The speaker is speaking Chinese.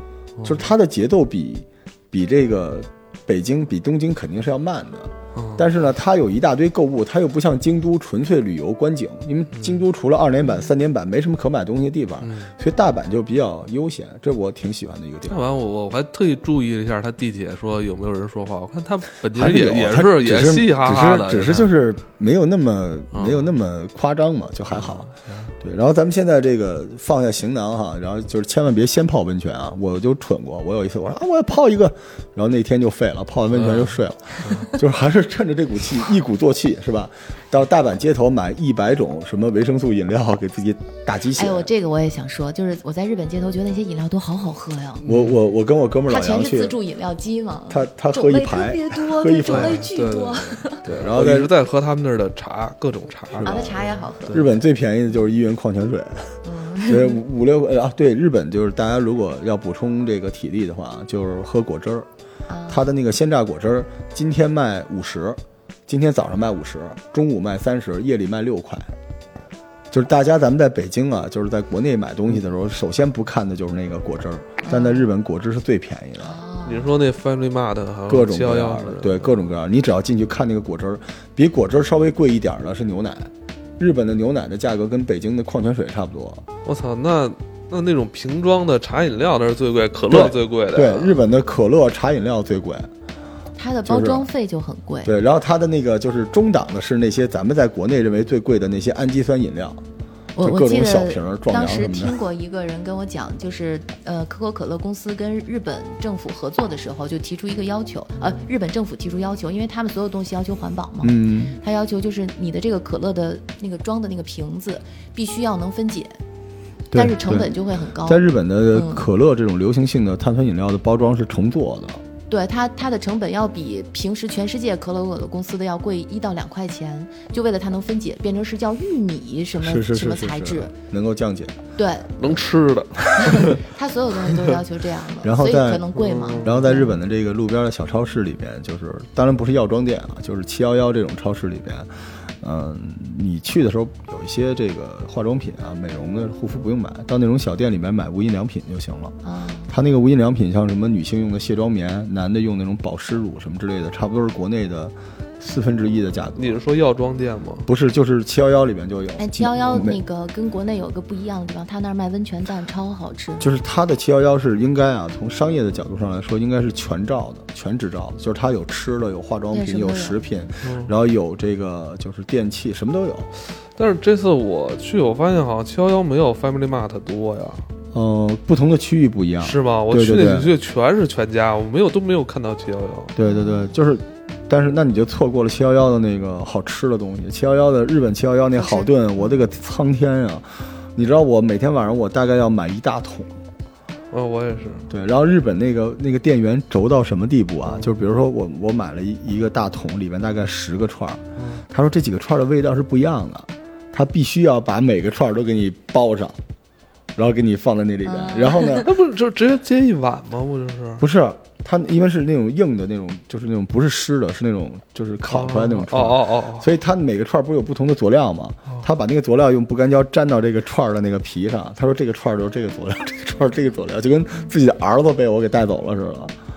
就是它的节奏比比这个北京、比东京肯定是要慢的。但是呢，它有一大堆购物，它又不像京都纯粹旅游观景，因为京都除了二年版、三年版没什么可买东西的地方，所以大阪就比较悠闲，这我挺喜欢的一个地看方。完我我我还特意注意了一下他地铁说有没有人说话，我看他本地还人是有啊也也它是也只是是嘻嘻哈哈的，只是只是就是没有那么嗯没有那么夸张嘛，就还好。对，然后咱们现在这个放下行囊哈，然后就是千万别先泡温泉啊！我就蠢过，我有一次我说啊我要泡一个，然后那天就废了，泡完温泉就睡了，嗯就是还是趁着这股气一鼓作气是吧？到大阪街头买一百种什么维生素饮料给自己打鸡血。哎，我这个我也想说，就是我在日本街头觉得那些饮料都好好喝呀，我我我跟我哥们儿它老全杨是去自，助饮料机嘛，他他喝种一类特排，别多，喝一对，种排类，巨对对多，对，然然后后一在直在喝他们那儿的茶，各种茶。啊，那茶也好喝。日本最便宜的就是一元矿泉水，所以五五六呃啊，对，日本就是大家如果要补充这个体力的话，就是喝果汁儿，它的那个鲜榨果汁儿今天卖五十，今天早上卖五十，中午卖三十，夜里卖六块。就是大家咱们在北京啊，就是在国内买东西的时候，首先不看的就是那个果汁儿，但在日本果汁是最便宜的。你说那 Family Mart 哦和各种七幺各幺样似的，的对，各种各样。你只要进去看那个果汁儿，比果汁儿稍微贵一点儿的是牛奶。日本的牛奶的价格跟北京的矿泉水差不多。我操，那那那种瓶装的茶饮料那是最贵，可乐对最贵的呀。对，啊日本的可乐、茶饮料最哎贵。它的包就是装费就很贵，对，然后它的那个就是中档的是那些咱们在国内认为最贵的那些氨基酸饮料。我就我各记种小瓶得儿壮当阳时什么的听过一个人跟我讲，就是呃，可口可乐公司跟日本政府合作的时候，就提出一个要求，呃，日本政府提出要求，因为他们所有东西要求环保嘛，嗯，他要求就是你的这个可乐的那个装的那个瓶子必须要能分解，对但是成本对就会很高。在日本的嗯可乐这种流行性的碳酸饮料的包装是重做的。对它它的成本要比平时全世界可口可乐公司的要贵一到两块钱，就为了它能分解变成是叫玉米什么是是什是么是材质是，，能够降解。对能吃的，它所有东西都是要求这样的，然后嗯所以再可能贵嘛。然后在日本的这个路边的小超市里面，就是当然不是药妆店啊，就是七幺幺这种超市里边，嗯，你去的时候有一些这个化妆品啊、美容的护肤不用买，到那种小店里面买无印良品就行了。啊，它那个无印良品像什么女性用的卸妆棉，男的用那种保湿乳什么之类的，差不多是国内的四分之一的价格。你是说药妆店吗？不是，就是七幺幺里面就有。哎，七幺幺美那个跟国内有个不一样的地方，它那儿卖温泉蛋超好吃。就是它的七幺幺是应该啊，从商业的角度上来说，应该是全罩的、全执照的，就是它有吃的、有化妆对什品、么都有有食品，然后有这个就是电器，什么都有。但是这次我去，我发现好像七幺幺没有 Family Mart 多呀，呃，不同的区域不一样。是吗？我对去对那几对去全是全家，我没有都没有看到七幺幺。对对对，就是，但是那你就错过了七幺幺的那个好吃的东西。七幺幺的日本七幺幺那好炖，我这个苍天啊！你知道我每天晚上我大概要买一大桶。啊，我也是，对，然后日本那个那个店员轴到什么地步啊？就是比如说我我买了一一个大桶，里面大概十个串儿，嗯他说这几个串儿的味道是不一样的，他必须要把每个串儿都给你包上，然后给你放在那里边。嗯，然后呢那不是就直接接一碗吗？不就是？不是他因为是那种硬的那种，就是那种不是湿的，是那种就是烤出来那种哦串儿。哦哦所以它每个串儿不是有不同的佐料吗？他把那个佐料用不干胶粘到这个串儿的那个皮上，他说这个串儿就是这个佐料，这个串儿这个佐料，就跟自己的儿子被我给带走了似的。